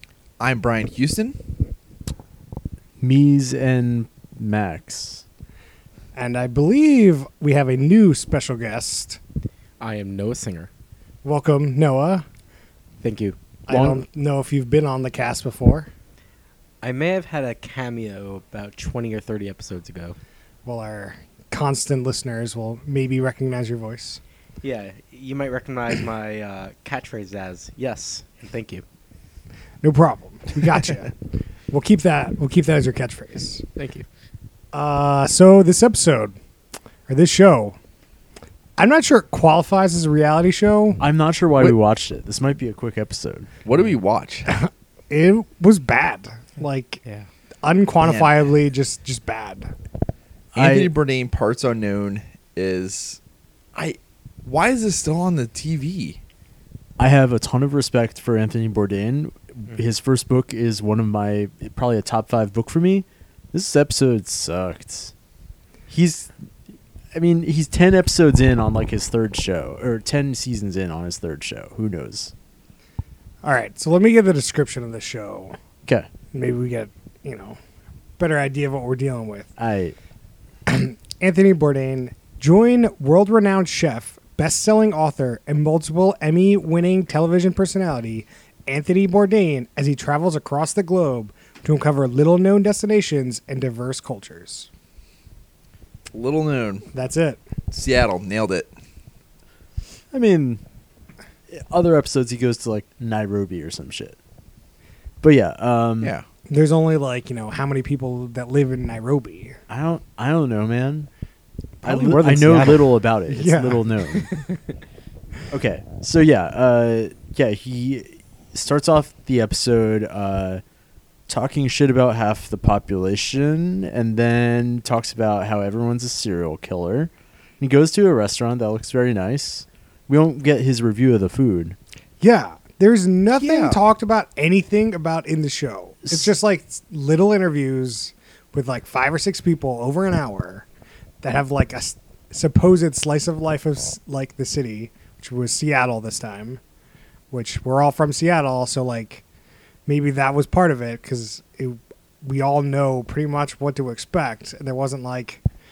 I'm Brian Houston. Mies and Max. and I believe we have a new special guest. I am no singer. Welcome, Noah. Thank you. I Long- don't know if you've been on the cast before. I may have had a cameo about 20 or 30 episodes ago. Well, our constant listeners will maybe recognize your voice. Yeah, you might recognize my uh, catchphrase as yes, and thank you. No problem. We got you. we'll keep that. We'll keep that as your catchphrase. Thank you. Uh, so this episode or this show, I'm not sure it qualifies as a reality show. I'm not sure why we Wait. watched it. This might be a quick episode. What do we watch? It was bad, like Yeah. unquantifiably, just just bad. Anthony I- Bourdain Parts Unknown is I why is this still on the TV? I have a ton of respect for Anthony Bourdain. His first book is one of my probably a top five book for me. This episode sucked. He's, I mean, he's ten episodes in on like his third show or ten seasons in on his third show. Who knows? All right, so let me get the description of the show. Okay, Maybe we get you know better idea of what we're dealing with. I Anthony Bourdain, join world renowned chef, best selling author, and multiple Emmy winning television personality Anthony Bourdain as he travels across the globe to uncover little known destinations and diverse cultures. Little known. That's it. Seattle nailed it. I mean, other episodes he goes to like Nairobi or some shit. But yeah, um, Yeah. There's only like, you know, how many people that live in Nairobi? I don't. I don't know, man. I, Probably li- more than I know Seattle. little about it. It's Yeah. little known. okay, so yeah, uh, yeah. He starts off the episode uh, talking shit about half the population, and then talks about how everyone's a serial killer. And he goes to a restaurant that looks very nice. We don't get his review of the food. Yeah. There's nothing Yeah. talked about anything about in the show. It's S- just like little interviews with like five or six people over an hour that have like a s- supposed slice of life of s- like the city, which was Seattle this time, which we're all from Seattle. So like maybe that was part of it because we all know pretty much what to expect. And there wasn't like,